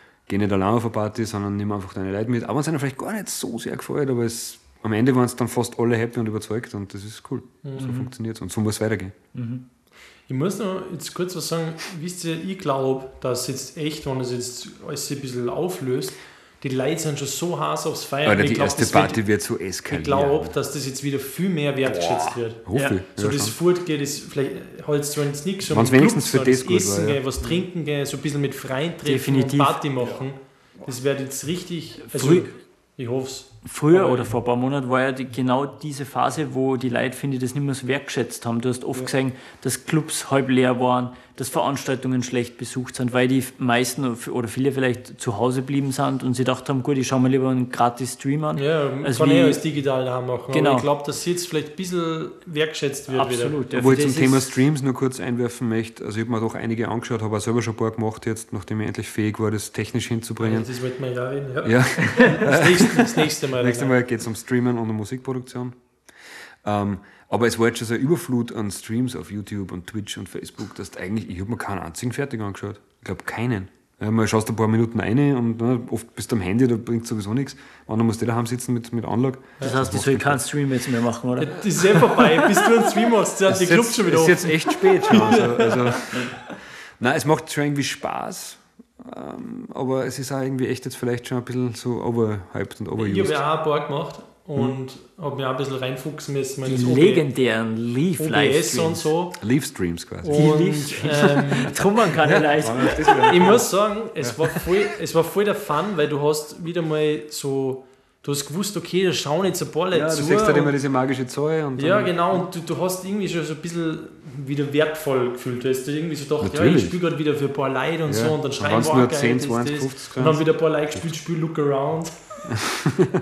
Geh nicht allein auf eine Party, sondern nimm einfach deine Leute mit. Aber es sind vielleicht gar nicht so sehr gefreut, aber es, am Ende waren es dann fast alle happy und überzeugt und das ist cool. Mhm. So funktioniert es und so muss es weitergehen. Ich muss noch jetzt kurz was sagen. Wisst ihr, ich glaube, dass jetzt echt, wenn es jetzt alles ein bisschen auflöst, die Leute sind schon so heiß aufs Feiern. Alter, Ich die glaub, erste das wird- Party wird so Ich eskalieren. glaube, dass das jetzt wieder viel mehr wertgeschätzt wird. Hoffe ich. So Ja, das schon. Furt geht, das vielleicht halt zwar jetzt nichts, Wenn's wenigstens für das gut Essen war, ja. gehen, was trinken gehen, so ein bisschen mit Freien treffen Definitiv. und Party machen. Das wird jetzt richtig, also Früh- ich hoffe es. Früher Aber- oder vor ein paar Monaten war ja die, genau diese Phase, wo die Leute, finde ich, das nicht mehr so wertgeschätzt haben. Du hast oft gesehen, dass Clubs halb leer waren, dass Veranstaltungen schlecht besucht sind, weil die meisten oder viele vielleicht zu Hause blieben sind und sie gedacht haben, gut, ich schaue mir lieber einen gratis Stream an. Ja, Also kann wie- ich alles digital machen. Genau. Aber ich glaube, dass jetzt vielleicht ein bisschen wertgeschätzt wird wieder. Absolut. ja, Obwohl ich zum das Thema Streams nur kurz einwerfen möchte. Also ich habe mir doch einige angeschaut, habe auch selber schon ein paar gemacht jetzt, nachdem ich endlich fähig war, das technisch hinzubringen. Das wird man ja reden. Ja. Ja, Das, nächste, das nächste Mal. nächstes Mal geht es um Streamen und um Musikproduktion. Ähm, aber es war jetzt schon so eine Überflut an Streams auf YouTube und Twitch und Facebook, dass eigentlich, ich habe mir keinen einzigen fertig angeschaut. Ich glaube keinen. Ja, mal schaust ein paar Minuten rein und ne, oft bist du am Handy, da bringt sowieso nichts. Dann musst du daheim sitzen mit, mit Anlage. Das heißt, ich soll keinen Stream jetzt mehr machen, oder? Das ist ja vorbei. Bis du einen Stream hast, sind die ist jetzt, schon wieder ist offen. jetzt echt spät schon. Also, also, nein, es macht schon irgendwie Spaß, ähm, aber es ist auch irgendwie echt jetzt vielleicht schon ein bisschen so overhyped und Ich habe overused. ja auch ein paar gemacht und habe mir auch ein bisschen reinfuchsen müssen. Die legendären Leaf OBS und so. Leaf-Streams quasi. Und Livestreams. ähm, Drum man keine Leute. ich muss sagen, es war, voll, es war voll der Fun, weil du hast wieder mal so, du hast gewusst, okay, da schauen jetzt ein paar Leute Ja, du zu. siehst halt immer diese magische Zahl. Und Ja, genau, und du, du hast irgendwie schon so ein bisschen wieder wertvoll gefühlt. Du hast irgendwie so gedacht, ja, Natürlich. ich spiele gerade wieder für ein paar Leute und Ja. so und dann schreiben wir nur auch geil, 10, das, 20, das. 50 Und dann wieder ein paar Leute gespielt, spiel Look Around.